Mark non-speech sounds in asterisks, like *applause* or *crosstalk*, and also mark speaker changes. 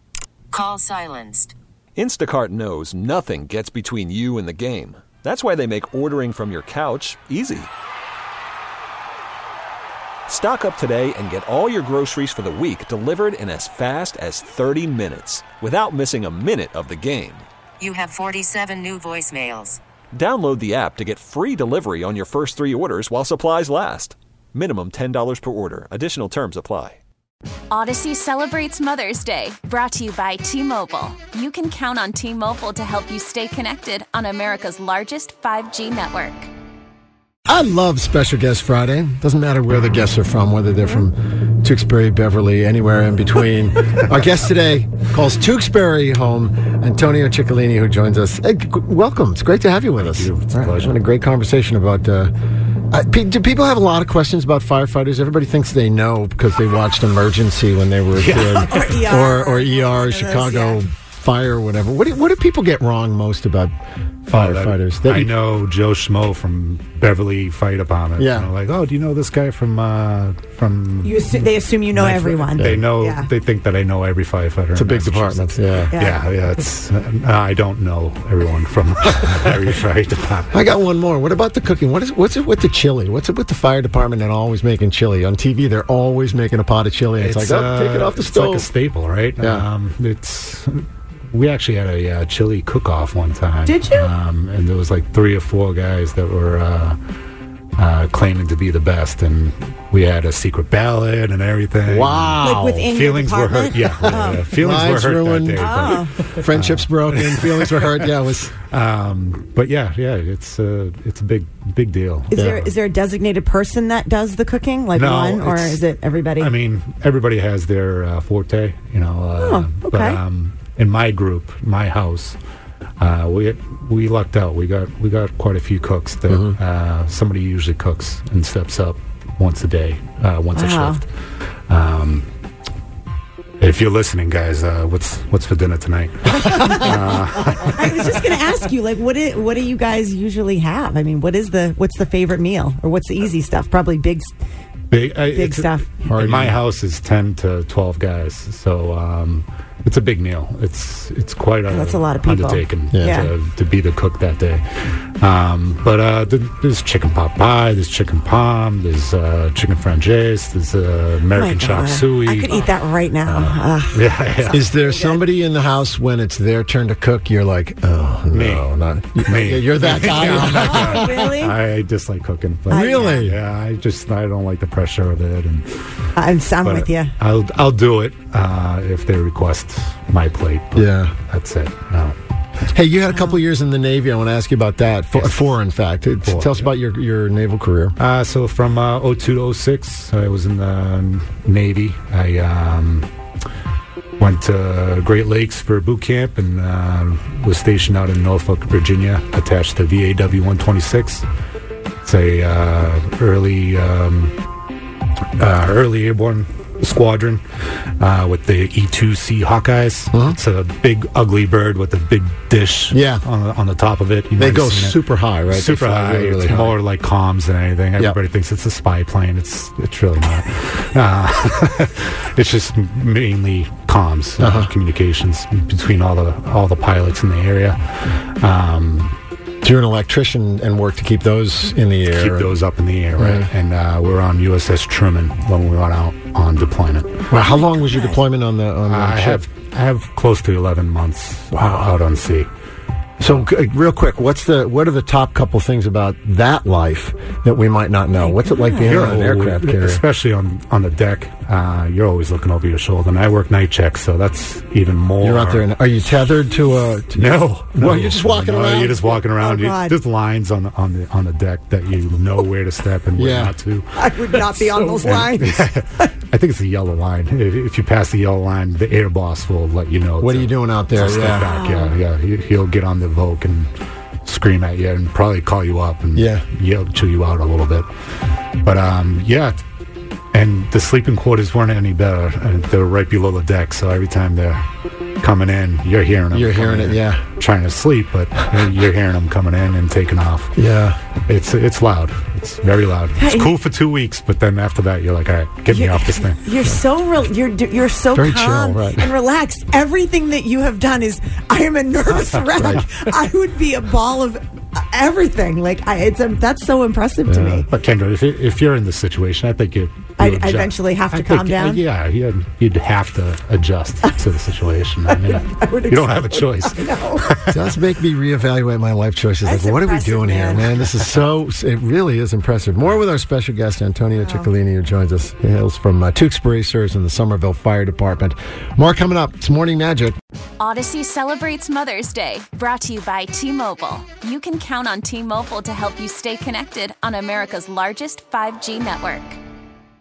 Speaker 1: Call silenced.
Speaker 2: Instacart knows nothing gets between you and the game. That's why they make ordering from your couch easy. Stock up today and get all your groceries for the week delivered in as fast as 30 minutes without missing a minute of the game.
Speaker 1: You have 47 new voicemails.
Speaker 2: Download the app to get free delivery on your first three orders while supplies last. Minimum $10 per order. Additional terms apply.
Speaker 3: Odyssey celebrates Mother's Day, brought to you by T Mobile. You can count on T Mobile to help you stay connected on America's largest 5G network.
Speaker 4: I love Special Guest Friday. Doesn't matter where the guests are from, whether they're from Tewksbury, Beverly, anywhere in between. Our guest today calls Tewksbury home, Antonio Ciccolini, who joins us. Hey, g- welcome. It's great to have you with us. It's a pleasure. And a great conversation about. Uh, uh, pe- do people have a lot of questions about firefighters? Everybody thinks they know because they watched Emergency when they were a kid,
Speaker 5: Or ER.
Speaker 4: or, ER,
Speaker 5: One of those,
Speaker 4: Chicago
Speaker 5: yeah.
Speaker 4: Fire, or whatever. What do, what do people get wrong most about firefighters?
Speaker 6: I, I know Joe Schmo from Beverly Fire Department.
Speaker 4: Yeah.
Speaker 6: You know, like, oh, do you know this guy from uh, from?
Speaker 5: You assu- they assume you know everyone.
Speaker 6: They know.
Speaker 5: Yeah.
Speaker 6: They think that I know every firefighter.
Speaker 4: It's a big department. Yeah.
Speaker 6: Yeah, yeah. it's uh, I don't know everyone from *laughs* every fire department.
Speaker 4: I got one more. What about the cooking? What is what's it with the chili? What's it with the fire department and always making chili on TV? They're always making a pot of chili. It's, like, oh,
Speaker 6: uh,
Speaker 4: take it off the
Speaker 6: it's
Speaker 4: stove.
Speaker 6: like a staple, right?
Speaker 4: Yeah.
Speaker 6: Um, it's. We actually had a uh, chili cook-off one time.
Speaker 5: Did you?
Speaker 6: Um, and there was like three or four guys that were uh, uh, claiming to be the best, and we had a secret ballot and everything.
Speaker 4: wow.
Speaker 5: Like within- In your
Speaker 6: Feelings were hurt.
Speaker 5: department?
Speaker 6: Yeah, yeah, yeah. feelings
Speaker 4: Lives
Speaker 6: were hurt
Speaker 4: ruined.
Speaker 6: that day.
Speaker 5: Oh.
Speaker 4: Friendships broken. Feelings were hurt. Yeah, it was.
Speaker 6: But, um, but yeah, yeah, it's a it's a big big deal.
Speaker 5: Is there is there a designated person that does the cooking, like
Speaker 6: No,
Speaker 5: one, or
Speaker 6: it's-
Speaker 5: is it everybody?
Speaker 6: I mean, everybody has their uh, forte, you know. Uh,
Speaker 5: Oh,
Speaker 6: But
Speaker 5: okay.
Speaker 6: um, in my group, my house, uh, we we lucked out. We got we got quite a few cooks that uh, somebody usually cooks and steps up once a day, uh, once
Speaker 5: Wow.
Speaker 6: a shift. Um, if you're listening, guys, uh, what's what's for dinner tonight?
Speaker 5: I was just going to ask you, like, what i- what do you guys usually have? I mean, what is the what's the favorite meal, or what's the easy stuff? Probably big. s-
Speaker 6: Big, I-
Speaker 5: Big
Speaker 6: it's-
Speaker 5: stuff.
Speaker 6: in my house is ten to twelve guys, so um, it's a big meal. It's it's quite a
Speaker 5: That's a lot of people.
Speaker 6: undertaking
Speaker 5: Yeah.
Speaker 6: To, to be the cook that day. Um, but uh, th- there's chicken pot pie, there's chicken palm, there's uh, chicken francaise, there's uh,
Speaker 5: oh my
Speaker 6: American chop
Speaker 5: God.
Speaker 6: suey. Uh.
Speaker 5: I could eat that right now. Ugh.
Speaker 6: *laughs* Yeah, yeah.
Speaker 4: Is there somebody in the house when it's their turn to cook? You're like, oh
Speaker 6: Me.
Speaker 4: no, not
Speaker 6: Me.
Speaker 4: You're
Speaker 6: *laughs*
Speaker 5: *laughs*
Speaker 4: that guy.
Speaker 5: *laughs* Oh, really?
Speaker 6: I dislike cooking. But
Speaker 4: Really?
Speaker 6: Yeah, I just I don't like the pressure of it, and
Speaker 5: I'm, I'm
Speaker 6: but
Speaker 5: with you.
Speaker 6: I'll I'll do it uh, if they request my plate. but
Speaker 4: Yeah.
Speaker 6: that's it. No.
Speaker 4: Hey, you had a couple years in the Navy. I want to ask you about that. Four,
Speaker 6: Yes.
Speaker 4: four in fact. It's-
Speaker 6: Four,
Speaker 4: tell us about your, your naval career.
Speaker 6: Uh, so from uh, 02 to 06, I was in the Navy. I um, went to Great Lakes for boot camp and uh, was stationed out in Norfolk, Virginia, attached to VAW 126. It's a uh, early um, uh, early airborne squadron uh, with the E2C Hawkeyes. It's a big ugly bird with a big dish
Speaker 4: Mm-hmm. Yeah.
Speaker 6: on, the, on the top of it. You might
Speaker 4: They
Speaker 6: have
Speaker 4: go
Speaker 6: seen it.
Speaker 4: super high, right? They
Speaker 6: Super
Speaker 4: fly
Speaker 6: high.
Speaker 4: really, really
Speaker 6: it's
Speaker 4: high.
Speaker 6: more like comms than anything. Everybody thinks it's a spy plane. It's it's really not. uh, *laughs* it's just mainly comms uh,
Speaker 4: Uh-huh.
Speaker 6: communications between all the all the pilots in the area. Um,
Speaker 4: You're an electrician and work to keep those in the air.
Speaker 6: keep those up in the air, right? And uh, we're on USS Truman when we went out on deployment. Uh,
Speaker 4: Well, how long was your deployment on the on the
Speaker 6: I
Speaker 4: ship?
Speaker 6: have I have close to eleven months out on sea.
Speaker 4: So, g- real quick, what's the what are the top couple things about that life that we might not know? What's it like being on an
Speaker 6: You're
Speaker 4: aircraft
Speaker 6: always-
Speaker 4: carrier?
Speaker 6: Oh, especially on on the deck. Uh, you're always looking over your shoulder, and I work night checks, so that's even more.
Speaker 4: You're out there, and are you tethered to a? *laughs* To,
Speaker 6: No, no.
Speaker 4: Well, you're just walking
Speaker 6: No,
Speaker 4: around?
Speaker 6: You're just walking around.
Speaker 5: Oh,
Speaker 6: You-
Speaker 5: God.
Speaker 6: there's lines on the on the on the deck that you know where to step and where
Speaker 4: Yeah.
Speaker 6: not to.
Speaker 5: I would not
Speaker 6: *laughs*
Speaker 5: be on those lines.
Speaker 6: I think it's the yellow line. If, if you pass the yellow line, the air boss will let you know.
Speaker 4: what
Speaker 6: to-
Speaker 4: are you doing out there?
Speaker 6: to step back. Yeah, yeah. He, he'll get on the Volk and scream at you, and probably call you up and
Speaker 4: Yeah.
Speaker 6: yell, chew you out a little bit. But um, yeah. And the sleeping quarters weren't any better. And They're right below the deck, so every time they're coming in, you're hearing them.
Speaker 4: You're hearing
Speaker 6: coming
Speaker 4: it,
Speaker 6: in
Speaker 4: yeah.
Speaker 6: *laughs* trying to sleep, but you're hearing them coming in and taking off.
Speaker 4: yeah.
Speaker 6: It's it's loud. It's very loud. It's cool for two weeks, but then after that, you're like, all right, get me off this
Speaker 5: *laughs*
Speaker 6: thing.
Speaker 5: You're so real. You're d- you're so
Speaker 4: Very chill,
Speaker 5: calm
Speaker 4: right.
Speaker 5: and relaxed. Everything that you have done is. I am a
Speaker 6: *laughs*
Speaker 5: nervous wreck. I would be a ball of everything. Like I, it's um that's so impressive to me.
Speaker 6: But Kendra, if, you- if you're in this situation, I think you. you
Speaker 5: I'd
Speaker 6: adjust.
Speaker 5: eventually have to
Speaker 6: I think,
Speaker 5: calm down?
Speaker 6: uh,
Speaker 5: *laughs*
Speaker 6: yeah, you'd, you'd have to adjust to the situation. I
Speaker 5: *laughs*
Speaker 6: mean,
Speaker 5: would
Speaker 6: you don't have a
Speaker 5: accept-
Speaker 6: choice.
Speaker 4: It does make me reevaluate my life choices.
Speaker 5: That's
Speaker 4: like, what are we
Speaker 5: impressive,
Speaker 4: doing
Speaker 5: man.
Speaker 4: here, man? This is so, it really is impressive. More with our special guest, Antonio Ciccolini, who joins us. He hails from uh, Tewksbury, serves in the Somerville Fire Department. More coming up. It's Morning Magic.
Speaker 3: Odyssey celebrates Mother's Day, brought to you by T Mobile. You can count on T Mobile to help you stay connected on America's largest 5G network.